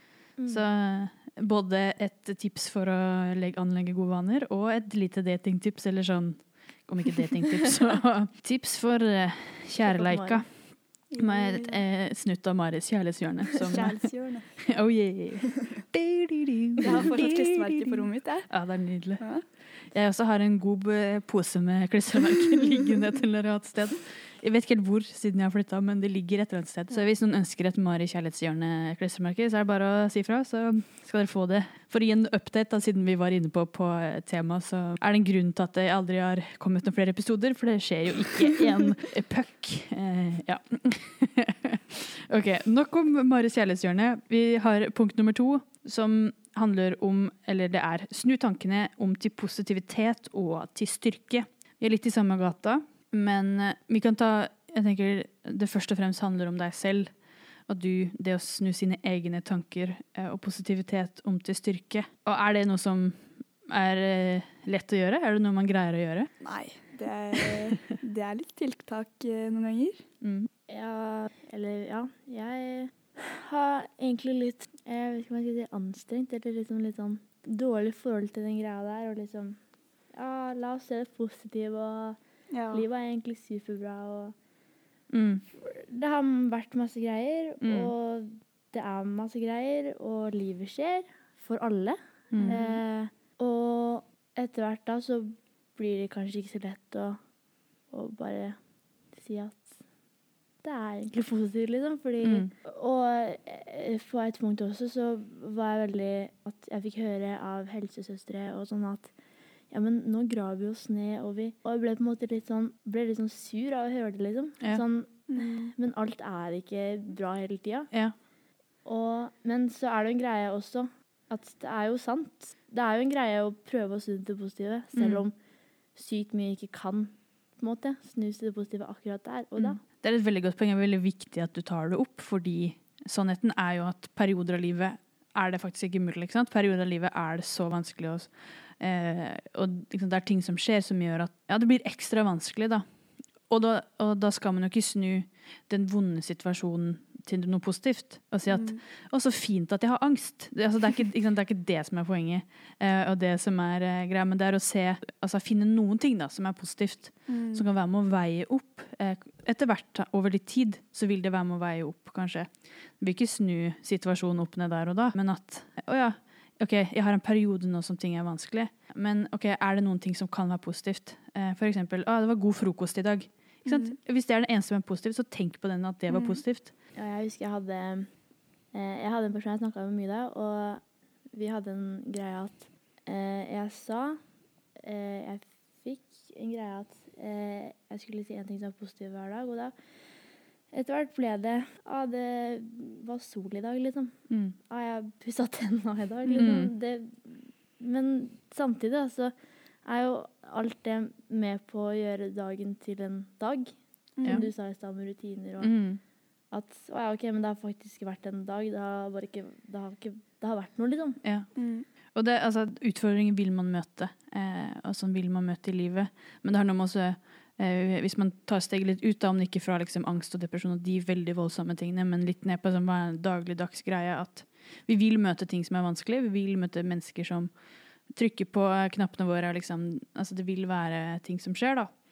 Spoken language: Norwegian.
Mm. Så eh, både et tips for å legge, anlegge gode vaner, og et lite datingtips, eller sånn Om ikke datingtips, så tips for kjæreleika. kjærleika. Med et eh, snutt av Maris kjærlighetshjørne. Som, Kjærlighetshjørnet. oh yeah. Jeg har fortsatt klistremerker på rommet mitt, jeg. Ja, det er nydelig. Ja. Jeg også har en god eh, pose med klistremerker liggende et eller annet sted. Jeg vet ikke helt hvor, siden jeg har flytta, men det ligger et eller annet sted. Så hvis noen ønsker et Mari kjærlighetshjørne-klistremerke, så er det bare å si fra, så skal dere få det. For å gi en update, da, siden vi var inne på, på temaet, så er det en grunn til at det aldri har kommet noen flere episoder, for det skjer jo ikke en puck. Eh, ja. ok, nok om Maris kjærlighetshjørne. Vi har punkt nummer to, som handler om, eller det er, snu tankene om til positivitet og til styrke. Vi er litt i samme gata, men eh, vi kan ta jeg tenker Det først og fremst handler om deg selv. at du, det å snu sine egne tanker eh, og positivitet om til styrke. Og er det noe som er eh, lett å gjøre? Er det noe man greier å gjøre? Nei, det er, det er litt tiltak noen ganger. Mm. Ja, eller ja. Jeg har egentlig litt Jeg vet ikke om jeg skal si anstrengt, eller liksom litt sånn dårlig forhold til den greia der. Og liksom Ja, la oss se det positive, og Ja. livet er egentlig superbra, og Mm. Det har vært masse greier, Mm. og det er masse greier, og livet skjer for alle. Mm. Eh, og etter hvert da så blir det kanskje ikke så lett å, å bare si at det er egentlig positivt, liksom. Fordi, Mm. Og eh, på et punkt også så var jeg veldig At jeg fikk høre av helsesøstre og sånn at ja, men nå graver vi oss ned, og vi Og jeg ble på en måte litt sånn, ble litt sånn sur av å høre det, liksom. Ja. Sånn, Mm. men alt er ikke bra hele tida. Ja. Og, men så er det en greie også at det er jo sant. Det er jo en greie å prøve å snu til det positive, selv Mm. om sykt mye ikke kan på en måte, snus til det positive akkurat der og da. Mm. Det er et veldig godt poeng. Det er veldig viktig at du tar det opp, fordi sannheten er jo at perioder av livet er det faktisk ikke mulig. Ikke sant? Perioder av livet er det så vanskelig. å- eh, og liksom, det er ting som skjer som gjør at ja, det blir ekstra vanskelig. da. Og da, og da skal man jo ikke snu den vonde situasjonen til noe positivt. Og si at Mm. 'Å, så fint at jeg har angst'. Det, altså, det, er ikke, sant, det er ikke det som er poenget. Eh, og det som er eh, greia, men det er å se, altså finne noen ting da, som er positivt Mm. som kan være med å veie opp. Eh, Etter hvert, over litt tid, så vil det være med å veie opp, kanskje. Det vil ikke snu situasjonen opp ned der og da, men at å ja, ok, jeg har en periode nå som ting er vanskelig, men ok, er det noen ting som kan være positivt? Eh, For eksempel, å, det var god frokost i dag. Ikke sant? Hvis det er det eneste som er positivt, så tenk på den at det var Mm. positivt. Ja, jeg husker jeg hadde eh, Jeg hadde en person jeg snakka med mye da, og vi hadde en greie at eh, jeg sa Jeg fikk en greie at jeg skulle si en ting som var positiv hver dag, og da etter hvert ble det ah, det var sol i dag, liksom. Mm. Ah, jeg pussa tenna i dag, liksom. Mm. Det, men samtidig, altså, er jo alt det med på å gjøre dagen til en dag. Som Ja. du sa i stad, med rutiner og Mm. at å ja, ok, men det har faktisk vært en dag. Det har, bare ikke, det har, ikke, det har vært noe, liksom. Ja. Mm. Og det, altså, utfordringer vil man møte, eh, og sånn vil man møte i livet. Men det har noe med eh, hvis man tar steget litt ut, da, om ikke fra liksom, angst og depresjon og de veldig voldsomme tingene, men litt ned på sånn, er en dagligdags greie, at vi vil møte ting som er vanskelig. Vi vil møte mennesker som trykker på knappene våre. Liksom, altså, det vil være ting som skjer, da.